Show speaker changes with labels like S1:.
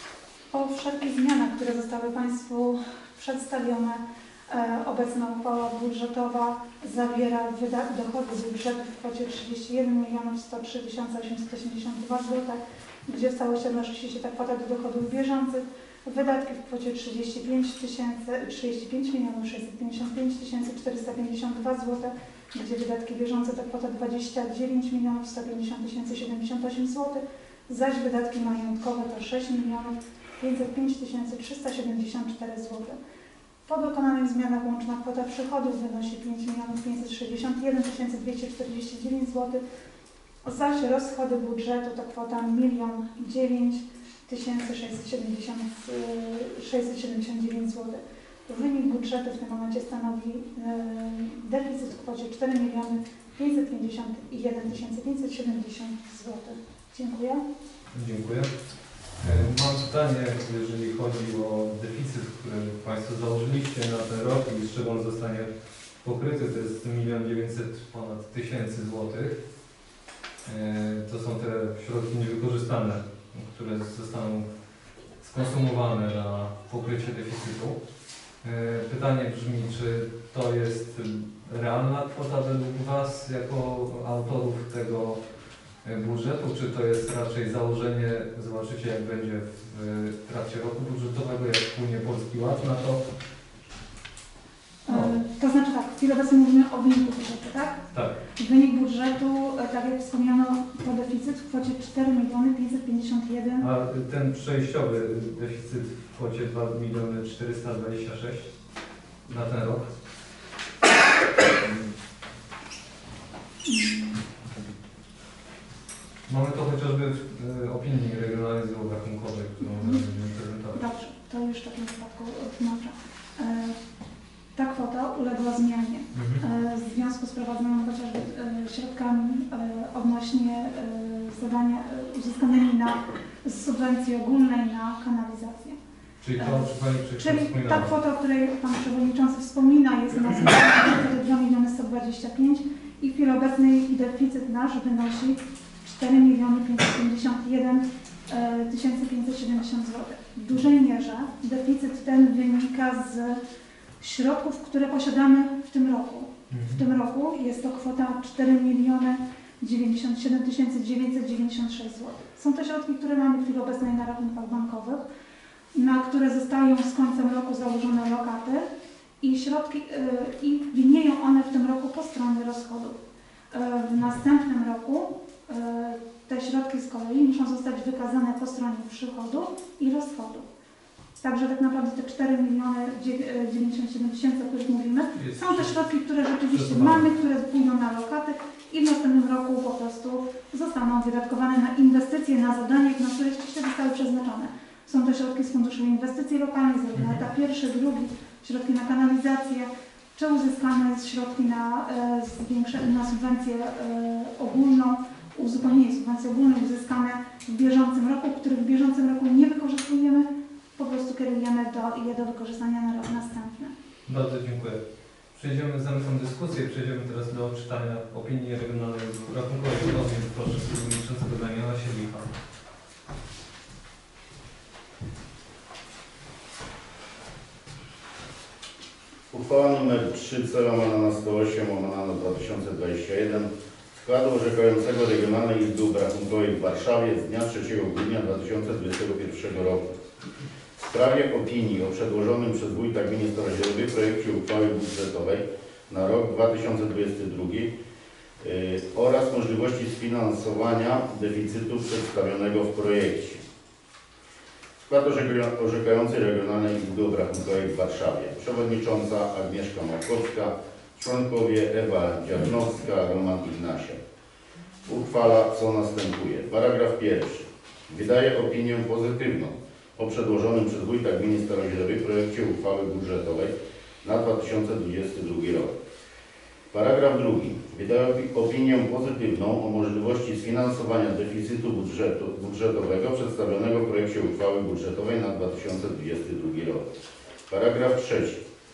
S1: Po wszelkich zmianach, które zostały Państwu przedstawione, e, obecna uchwała budżetowa zawiera dochody budżetu w kwocie 31 103 882 zł, gdzie w całości odnosi się ta kwota do dochodów bieżących. Wydatki w kwocie 35 tysięcy, 35 655 452 zł, gdzie wydatki bieżące to kwota 29 150 078 zł, zaś wydatki majątkowe to 6 505 374 zł. Po dokonanych zmianach łączna kwota przychodów wynosi 5 561 249 zł, zaś rozchody budżetu to kwota 1 9 670, y, 679 zł. Wynik budżetu w tym momencie stanowi y, deficyt w kwocie 4 551 570 zł. Dziękuję.
S2: Dziękuję. E, Mam pytanie, jeżeli chodzi o deficyt, który Państwo założyliście na ten rok i z czego on zostanie pokryty, to jest 1 900 ponad tysięcy złotych. E, To są te środki niewykorzystane, które zostaną skonsumowane na pokrycie deficytu. E, Pytanie brzmi, czy to jest realna kwota według Was jako autorów tego e, budżetu, czy to jest raczej założenie, zobaczycie jak będzie w trakcie roku budżetowego, jak wpłynie Polski Ład na to.
S1: E, To znaczy tak, w chwili obecnej mówimy o wyniku budżetu, tak?
S2: Tak,
S1: Wynik budżetu, e, tak jak wspomniano, to deficyt w kwocie 4 551
S2: a ten przejściowy deficyt w kwocie 2 miliony 426 na ten rok. Mamy to chociażby w e, opinii regionalnej z obrachunkowej, którą zaraz będziemy prezentować.
S1: Dobrze, to już w takim wypadku tłumaczę. Uległa zmianie
S2: Mhm.
S1: e, w związku z prowadzoną chociażby e, środkami e, odnośnie zadania uzyskanymi na z subwencji ogólnej na kanalizację.
S2: Czyli to,
S1: Czyli ta kwota, o której Pan Przewodniczący wspomina, jest na kwotę 2 miliony 125 i w chwili obecnej deficyt nasz wynosi 4 miliony 551 e, 1570 zł. W dużej mierze deficyt ten wynika z środków, które posiadamy w tym roku. W
S2: Mhm.
S1: tym roku jest to kwota 4 miliony 97 996 zł. Są to środki, które mamy w chwili obecnej na rachunkach bankowych, na które zostają z końcem roku założone lokaty i środki y, i widnieją one w tym roku po stronie rozchodów. Y, W następnym roku E, Te środki z kolei muszą zostać wykazane po stronie przychodu i rozchodu. Także tak naprawdę te 4 miliony dzie- e, 97 tysięcy, o których mówimy,
S2: Jest
S1: są te środki, które rzeczywiście mamy, które pójdą na lokaty i w następnym roku po prostu zostaną wydatkowane na inwestycje, na zadania, na które ściśle zostały przeznaczone. Są to środki z Funduszu Inwestycji Lokalnych, zarówno na etap pierwszy, drugi, środki na kanalizację, czy uzyskane środki na, e, na subwencję e, ogólną, uzupełnienie subwencji ogólnej uzyskane w bieżącym roku, których w bieżącym roku nie wykorzystujemy, po prostu kierujemy do, je do wykorzystania na rok następny.
S2: Bardzo dziękuję. Przejdziemy, zamykam dyskusję, przejdziemy teraz do czytania opinii regionalnej rachunkowej. Ponownie proszę przewodniczącego Daniela Sielicha.
S3: Uchwała nr 3 C łamana na 108 łamana na 2021 składu orzekającego Regionalnej Izby Obrachunkowej w Warszawie z dnia 3 grudnia 2021 roku. W sprawie opinii o przedłożonym przez Wójta Gminy Staroźredowy projekcie uchwały budżetowej na rok 2022 yy, oraz możliwości sfinansowania deficytu przedstawionego w projekcie. Skład orzeka- orzekający Regionalnej Izby Obrachunkowej w Warszawie. Przewodnicząca Agnieszka Markowska. Członkowie Ewa Dziarnowska, Roman Ignasia. Uchwala co następuje. Paragraf pierwszy. Wydaje opinię pozytywną o przedłożonym przez Wójta Gminy Staroźredowy projekcie uchwały budżetowej na 2022 rok. Paragraf drugi. Wydaje opi- opinię pozytywną o możliwości sfinansowania deficytu budżetu, budżetowego przedstawionego w projekcie uchwały budżetowej na 2022 rok. Paragraf trzeci.